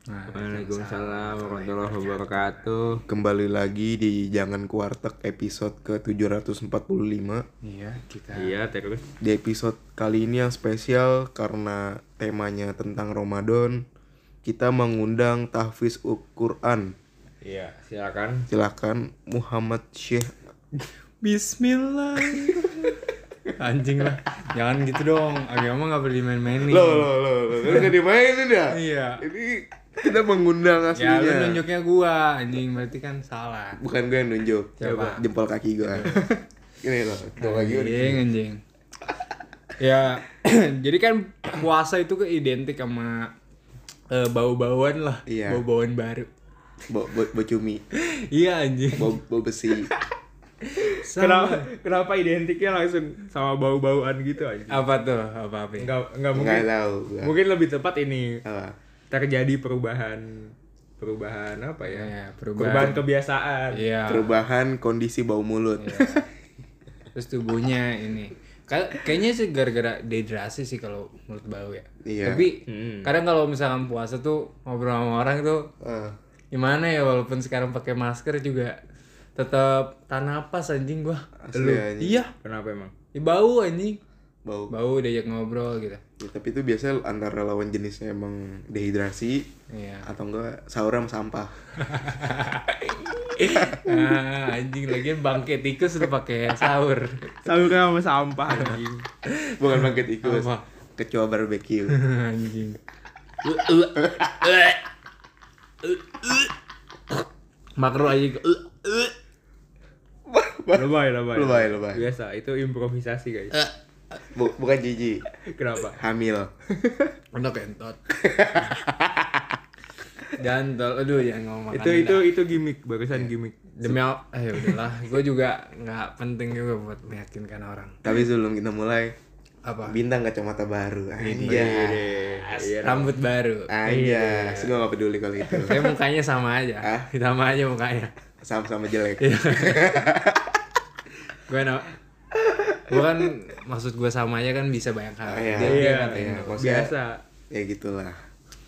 Nah, Waalaikumsalam warahmatullahi wabarakatuh. Kembali lagi di Jangan Kuartek episode ke-745. Iya, kita Iya terus. Di episode kali ini yang spesial karena temanya tentang Ramadan, kita mengundang tahfiz Al-Qur'an. Iya silakan. Silakan Muhammad Syekh. Bismillah. Anjing lah. Jangan gitu dong. Agama nggak boleh main-mainin. lo lo, lu gak dimainin ya? Iya. Ini kita mengundang Ya lu aslinya. nunjuknya gua, anjing berarti kan salah. Bukan gue yang nunjuk. Coba. Jempol kaki gue. Ini loh, jempol kaki gue. Anjing, anjing. ya, jadi kan puasa itu keidentik sama eh, bau-bauan lah, Iya. bau-bauan baru. Bo, bo, bo cumi. Iya anjing. bau bau besi Sama. kenapa identiknya langsung sama bau-bauan gitu aja? Apa tuh? Apa apa? ya? Enggak enggak nggak tahu gua. Mungkin Ah. lebih tepat ini apa terjadi perubahan perubahan apa ya? Iya, Perubahan perubahan. kebiasaan. Iya. perubahan kondisi bau mulut Iya. Terus tubuhnya ini. Ka- Kayaknya sih gara-gara dehidrasi sih kalau mulut bau ya. Iya. Tapi Hmm. kadang kalau misalkan puasa tuh ngobrol sama orang tuh Ah, gimana ya walaupun sekarang pakai masker juga tetap tahan napas anjing gua. asli anjing. Iya, Kenapa emang? ya bau anjing. bau Bau diajak ngobrol gitu. Ya, tapi itu biasanya antara lawan jenisnya emang dehidrasi Iya. atau enggak sahur sama sampah ah, anjing lagi bangke tikus lu pakai sahur. Selalu sama sampah anjing. bukan bangkit tikus Apa? kecoa barbeque anjing. Makro aja. lebay, lebay. Eh. Lebay, lebay. Biasa, itu improvisasi guys. Bu- bukan jijik Kenapa? hamil Udah kentot. Jantol, aduh jangan ngomong makanan itu itu dah. itu gimmick, barusan gimmick. demi al- eh udahlah, gue juga nggak penting juga buat meyakinkan orang. tapi sebelum kita mulai Apa? bintang kacamata baru Iya. aja Iya. Rambut baru. aja gue gak peduli kalau itu Saya mukanya sama aja, Ah? hitam aja mukanya. sama-sama jelek Iya. Gue na- gue kan maksud gue samanya kan bisa banyak hal. Oh, iya. Dia- dia Iya, ngatain iya. gua. Maksudnya- Biasa. ya gitulah